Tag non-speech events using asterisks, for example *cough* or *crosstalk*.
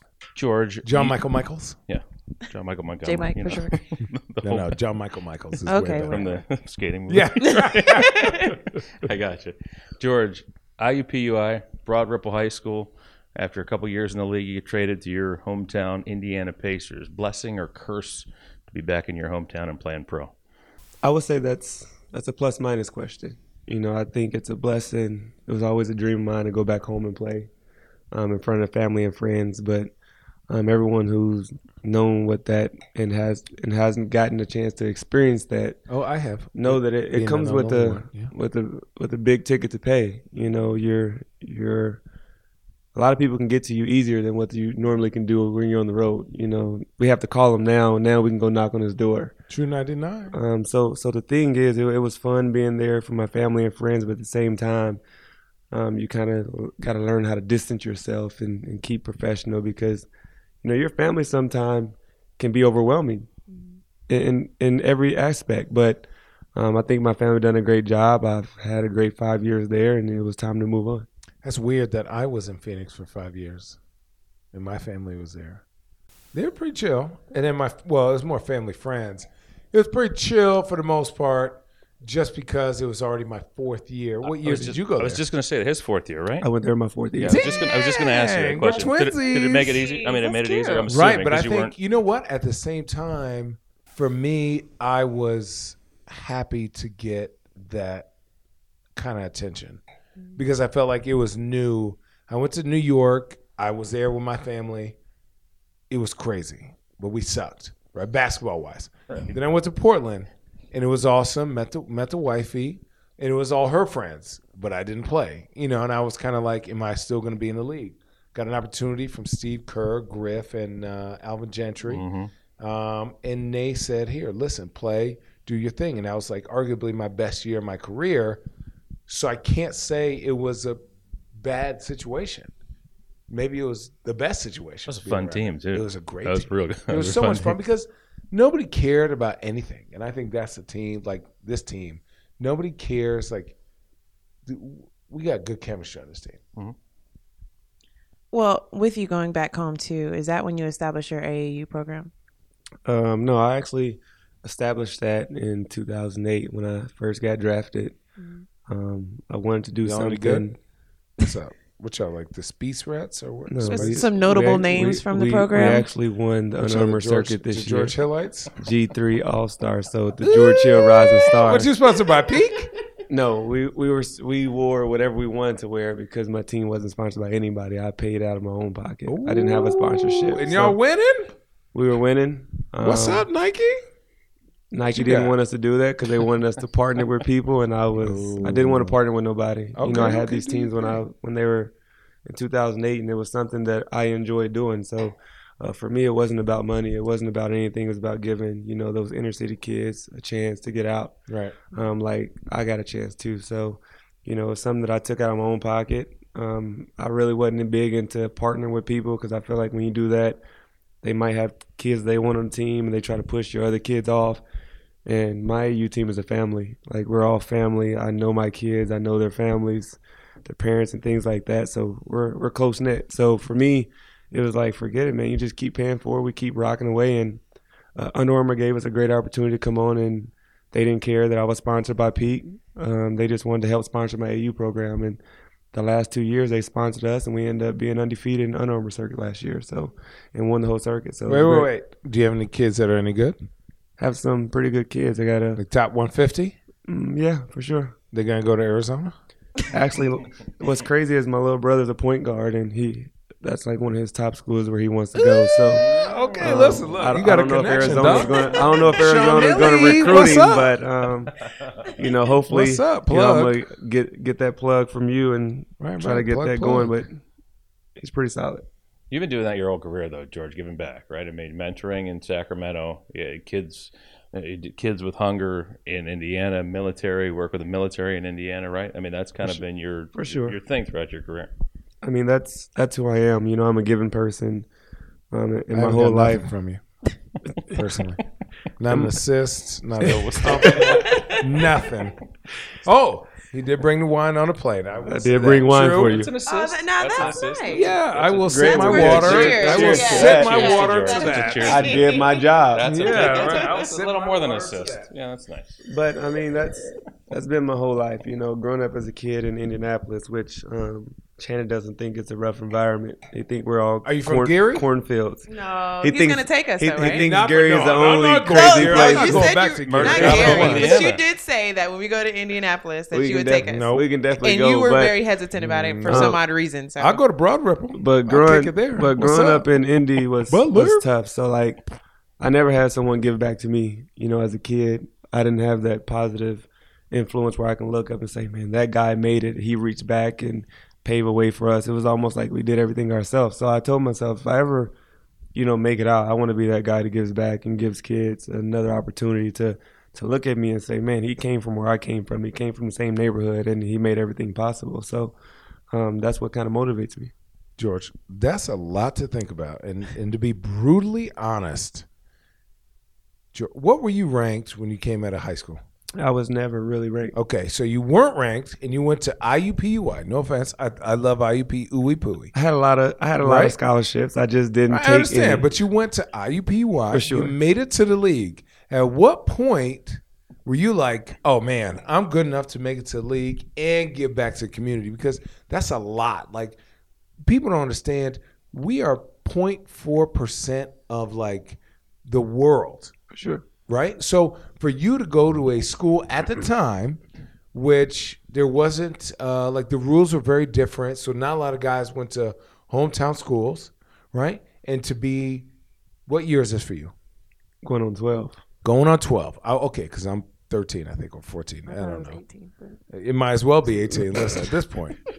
George. John you- Michael Michaels. Yeah. John Michael Montgomery. J Mike you for know, sure. the No, whole- no, John Michael Michaels. Is Okay, way better. From *laughs* the skating movie. yeah. *laughs* I got you. George, IUPUI, Broad Ripple High School. After a couple years in the league, you get traded to your hometown Indiana Pacers. Blessing or curse to be back in your hometown and playing pro? I would say that's that's a plus minus question. You know, I think it's a blessing. It was always a dream of mine to go back home and play um, in front of family and friends, but Um, everyone who's known what that and has and hasn't gotten a chance to experience that Oh, I have. know that it, Being it comes an with a alone, yeah. with a with a big ticket to pay. You know, you're you're a lot of people can get to you easier than what you normally can do when you're on the road. You know, we have to call him now. and Now we can go knock on his door. True 99. Um, so so the thing is, it, it was fun being there for my family and friends, but at the same time, um, you kind of got to learn how to distance yourself and, and keep professional because you know your family sometimes can be overwhelming in in every aspect. But um, I think my family done a great job. I've had a great five years there, and it was time to move on. That's weird that I was in Phoenix for five years, and my family was there. They were pretty chill, and then my well, it was more family friends. It was pretty chill for the most part, just because it was already my fourth year. What I year was did just- you go? I was there? just gonna say that his fourth year, right? I went there my fourth Yeah, year. I was just gonna, I was just gonna ask you Dang, that Oh, we're question. Did it, did it make it easy? I mean, it twinsies. made it That's easier. I'm cute. assuming right, but I 'cause you think weren't. you know what. At the same time, for me, I was happy to get that kind of attention because I felt like it was new. I went to New York. I was there with my family. It was crazy, but we sucked, right? Basketball wise. Then I went to Portland, and it was awesome. Met the met the wifey, and it was all her friends, but I didn't play, you know. And I was kind of like, "Am I still going to be in the league?" Got an opportunity from Steve Kerr, Griff, and uh, Alvin Gentry, Mm-hmm. um, and they said, "Here, listen, play, do your thing." And I was like, arguably my best year of my career, so I can't say it was a bad situation. Maybe it was the best situation. That was to a be fun around. team too. It was a great. That was team. real good. *laughs* It was so much fun because nobody cared about anything, and I think that's the team. Like this team, nobody cares. Like th- we got good chemistry on this team. Well, with you going back home too, is that when you established your AAU program? Um, no, I actually established that in 2008 when I first got drafted. Um, I wanted to do Y'all any something. good? What's up? What y'all like the Speed Rats or what? No, Speed- Just some notable ac- names from the we- program. We actually won the What's up, unarmored the George- circuit the this year. George Hillites. G3 All Star, so the George Hill Rising Star. *laughs* What you sponsored by Peak? no, we we were we wore whatever we wanted to wear because my team wasn't sponsored by anybody. I paid out of my own pocket. I didn't have a sponsorship. and so y'all winning. we were winning. What's Um, up, Nike? Nike you didn't got? want us to do that because they *laughs* wanted us to partner with people, and I was I didn't want to partner with nobody. you Okay, know, I had okay, these do your teams when I when they were in 2008, and it was something that I enjoyed doing. So uh, for me, it wasn't about money. It wasn't about anything. It was about giving you know those inner city kids a chance to get out. Right. Um, like I got a chance too. So you know, it's something that I took out of my own pocket. Um, I really wasn't big into partnering with people because I feel like when you do that, they might have kids they want on the team and they try to push your other kids off. And my AU team is a family. Like we're all family. I know my kids. I know their families, their parents, and things like that. So we're we're close knit. So for me, it was like forget it, man. You just keep paying for it. We keep rocking away. And uh, Under Armour gave us a great opportunity to come on, and they didn't care that I was sponsored by Peak. Um, they just wanted to help sponsor my AU program. And the last two years, they sponsored us, and we ended up being undefeated in Under Armour circuit last year. So and won the whole circuit. So it was Wait, wait, great. wait. Do you have any kids that are any good? Have some pretty good kids. I got a Like top 150? Mm, yeah, for sure. They're gonna go to Arizona. Actually, *laughs* what's crazy is my little brother's a point guard, and he that's like one of his top schools where he wants to go. So *laughs* Okay, um, listen, look, I, you got I a don't know if connection, Arizona's dog. going. I don't know if Sean Arizona's going to Miller, recruit what's him, up? but um, *laughs* you know, hopefully, *laughs* What's up, you know, plug? I'm gonna get get that plug from you and Right, try right, to get plug, that plug. going. But he's pretty solid. You've been doing that your whole career, though, George, giving back, right? I mean, mentoring in Sacramento, yeah, kids, uh, kids with hunger in Indiana, military work with the military in Indiana, right? I mean, that's kind of been your for sure. your thing throughout your career. I mean, that's that's who I am. You know, I'm a giving person. Um, I in my haven't whole got nothing life, from *laughs* you personally. Not an assist, not a *laughs* something, nothing. Oh, he did bring the wine on a plate. I, will I say did that. bring wine True. for you. Oh, that, now that's, nice. Yeah, I will sip great my way to water. cheers. I will Cheers to sip that. my Cheers to water George. to that. Cheers. I did my job. That's a, Yeah, that's, right. a, that's a I'll little sip more than my an water to assist. that. Yeah, that's *laughs* nice. But I mean, that's that's been my whole life. You know, growing up as a kid in Indianapolis, which um, Shannon doesn't think it's a rough environment. They think we're all Are you from Gary? cornfields. No, He he's thinks- gonna take us he- though, he right? thinks- Not- Gary's the I'm only not crazy going there. no, place. you Go said you, not Gary. Gary, but Indiana. you did say that when we go to Indianapolis that We you can would take us. definitely- we can definitely and go. you were but, very hesitant about it for No. some odd reason. So I go to Broad Ripple. but I'll growing take it there. but What's growing up? up in Indy was Well, Larry. was tough. So like, I never had someone give back to me. You know, as a kid, I didn't have that positive influence where I can look up and say, "Man, that guy made it. He reached back and paved a way for us." It was almost like we did everything ourselves. So I told myself, if I ever you know, make it out. I want to be that guy that gives back and gives kids another opportunity to to look at me and say, "Man, he came from where I came from. He came from the same neighborhood, and he made everything possible." So um, that's what kind of motivates me. George, that's a lot to think about. And and to be brutally honest, Geor- what were you ranked when you came out of high school? I was never really ranked. Okay, so you weren't ranked and you went to IUPUI. No offense. I, I love IUP Ooey Pooey. I had a lot of I had a lot Right. of scholarships. I just didn't take I understand, any. but you went to IUPUI. For sure. You made it to the league. At what point were you like, oh man, I'm good enough to make it to the league and give back to the community? Because that's a lot. Like, people don't understand, we are 0.4% of like the world for sure. right? So for you to go to a school at the time, which there wasn't uh, like the rules were very different, so not a lot of guys went to hometown schools, right? And to be, what year is this for you? Going on twelve. Going on twelve? Oh, okay, because I'm thirteen, I think, or fourteen. I don't know. It might as well be eighteen. Listen, at this *laughs* point,